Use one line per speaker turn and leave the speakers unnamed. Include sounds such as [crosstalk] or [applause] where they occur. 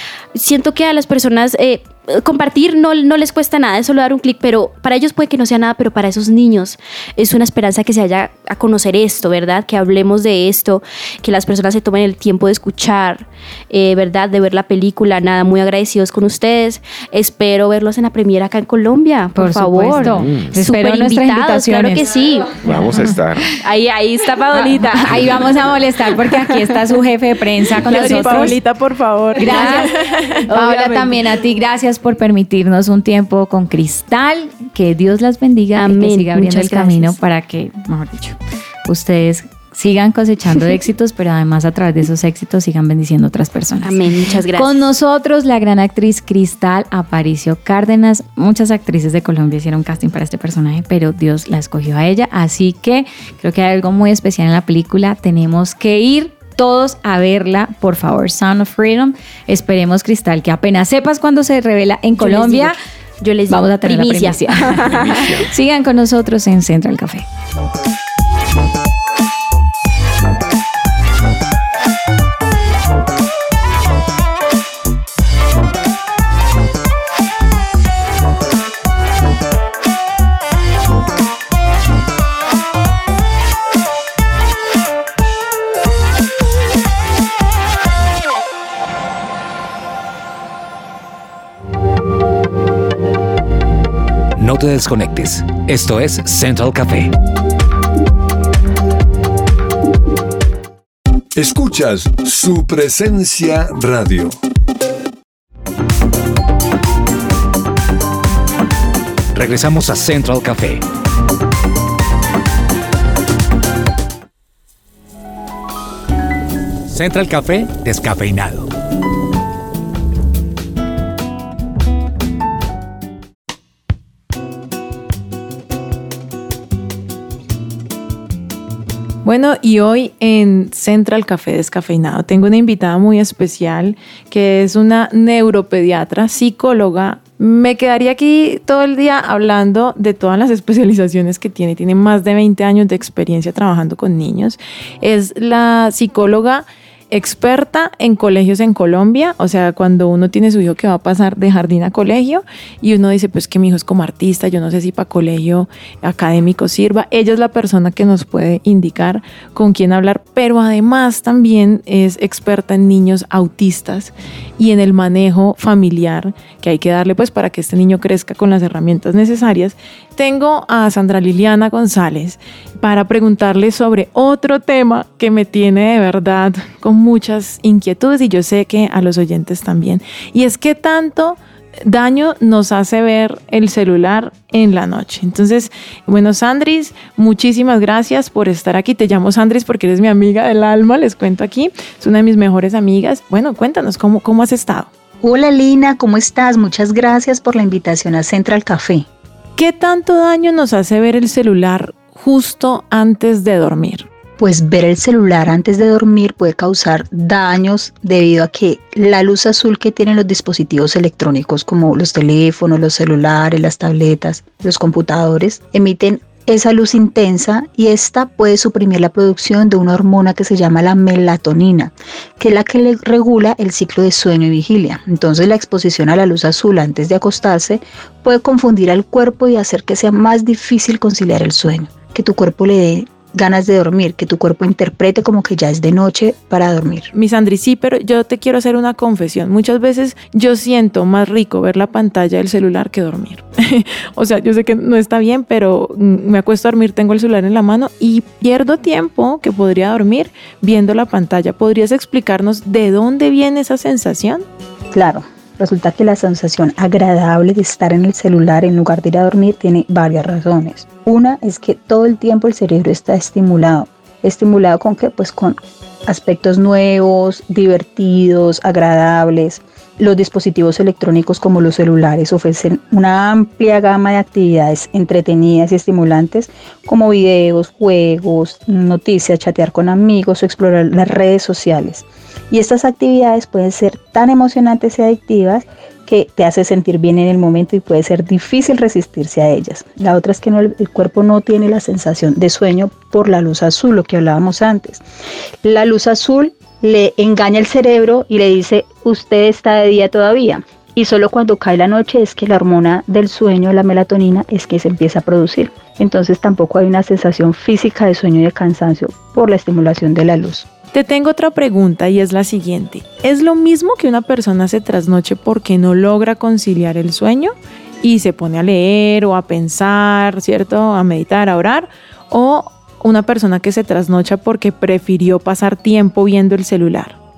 siento que a las personas eh, compartir no, no les cuesta nada, es solo dar un clic, pero para ellos puede que no sea nada, pero para esos niños es una esperanza que se haya a conocer esto, ¿verdad? Que hablemos de esto, que las personas se tomen el tiempo de escuchar, eh, ¿verdad? De ver la película, nada, muy agradecidos con ustedes. Espero verlos en la premiera acá en Colombia, por,
Por
favor.
supuesto.
Mm.
Espero
Súper
nuestras
invitados, claro que sí.
Vamos a estar.
Ahí, ahí está Paolita.
Ahí vamos a molestar porque aquí está su jefe de prensa con nosotros.
Paolita, por favor.
Gracias. Paola, también a ti, gracias por permitirnos un tiempo con Cristal. Que Dios las bendiga y
Amén.
que siga abriendo
Muchas
el camino
gracias.
para que, mejor dicho, ustedes sigan cosechando [laughs] éxitos, pero además a través de esos éxitos sigan bendiciendo a otras personas.
Amén, muchas gracias.
Con nosotros la gran actriz Cristal Aparicio Cárdenas. Muchas actrices de Colombia hicieron casting para este personaje, pero Dios la escogió a ella. Así que creo que hay algo muy especial en la película. Tenemos que ir todos a verla, por favor. Sound of Freedom. Esperemos, Cristal, que apenas sepas cuando se revela en
Yo les
Colombia.
digo, yo les digo,
vamos a tener
primicia.
la primicia. [laughs] Sigan con nosotros en Central Café.
No te desconectes. Esto es Central Café.
Escuchas su presencia radio.
Regresamos a Central Café. Central Café descafeinado.
Bueno, y hoy en Central Café Descafeinado tengo una invitada muy especial que es una neuropediatra, psicóloga. Me quedaría aquí todo el día hablando de todas las [laughs] especializaciones que tiene. Tiene más de 20 años de experiencia trabajando con niños. Es la psicóloga experta en colegios en Colombia, o sea, cuando uno tiene su hijo que va a pasar de jardín a colegio y uno dice, pues que mi hijo es como artista, yo no sé si para colegio académico sirva, ella es la persona que nos puede indicar con quién hablar, pero además también es experta en niños autistas y en el manejo familiar que hay que darle pues para que este niño crezca con las herramientas necesarias. Tengo a Sandra Liliana González para preguntarle sobre otro tema que me tiene de verdad con muchas inquietudes y yo sé que a los oyentes también. Y es que tanto daño nos hace ver el celular en la noche. Entonces, bueno, Sandris, muchísimas gracias por estar aquí. Te llamo Sandris porque eres mi amiga del alma, les cuento aquí. Es una de mis mejores amigas. Bueno, cuéntanos, ¿cómo, cómo has estado?
Hola Lina, ¿cómo estás? Muchas gracias por la invitación a Central Café.
¿Qué tanto daño nos hace ver el celular justo antes de dormir?
Pues ver el celular antes de dormir puede causar daños debido a que la luz azul que tienen los dispositivos electrónicos como los teléfonos, los celulares, las tabletas, los computadores, emiten esa luz intensa y esta puede suprimir la producción de una hormona que se llama la melatonina, que es la que le regula el ciclo de sueño y vigilia. Entonces la exposición a la luz azul antes de acostarse puede confundir al cuerpo y hacer que sea más difícil conciliar el sueño, que tu cuerpo le dé ganas de dormir, que tu cuerpo interprete como que ya es de noche para dormir.
Mis Andri, sí, pero yo te quiero hacer una confesión. Muchas veces yo siento más rico ver la pantalla del celular que dormir. [laughs] o sea, yo sé que no está bien, pero me acuesto a dormir, tengo el celular en la mano y pierdo tiempo que podría dormir viendo la pantalla. ¿Podrías explicarnos de dónde viene esa sensación?
Claro, Resulta que la sensación agradable de estar en el celular en lugar de ir a dormir tiene varias razones. Una es que todo el tiempo el cerebro está estimulado. ¿Estimulado con qué? Pues con aspectos nuevos, divertidos, agradables. Los dispositivos electrónicos como los celulares ofrecen una amplia gama de actividades entretenidas y estimulantes como videos, juegos, noticias, chatear con amigos o explorar las redes sociales. Y estas actividades pueden ser tan emocionantes y adictivas que te hace sentir bien en el momento y puede ser difícil resistirse a ellas. La otra es que el cuerpo no tiene la sensación de sueño por la luz azul, lo que hablábamos antes. La luz azul le engaña el cerebro y le dice, usted está de día todavía. Y solo cuando cae la noche es que la hormona del sueño, la melatonina, es que se empieza a producir. Entonces tampoco hay una sensación física de sueño y de cansancio por la estimulación de la luz.
Te tengo otra pregunta y es la siguiente. ¿Es lo mismo que una persona se trasnoche porque no logra conciliar el sueño y se pone a leer o a pensar, ¿cierto? A meditar, a orar? ¿O una persona que se trasnocha porque prefirió pasar tiempo viendo el celular?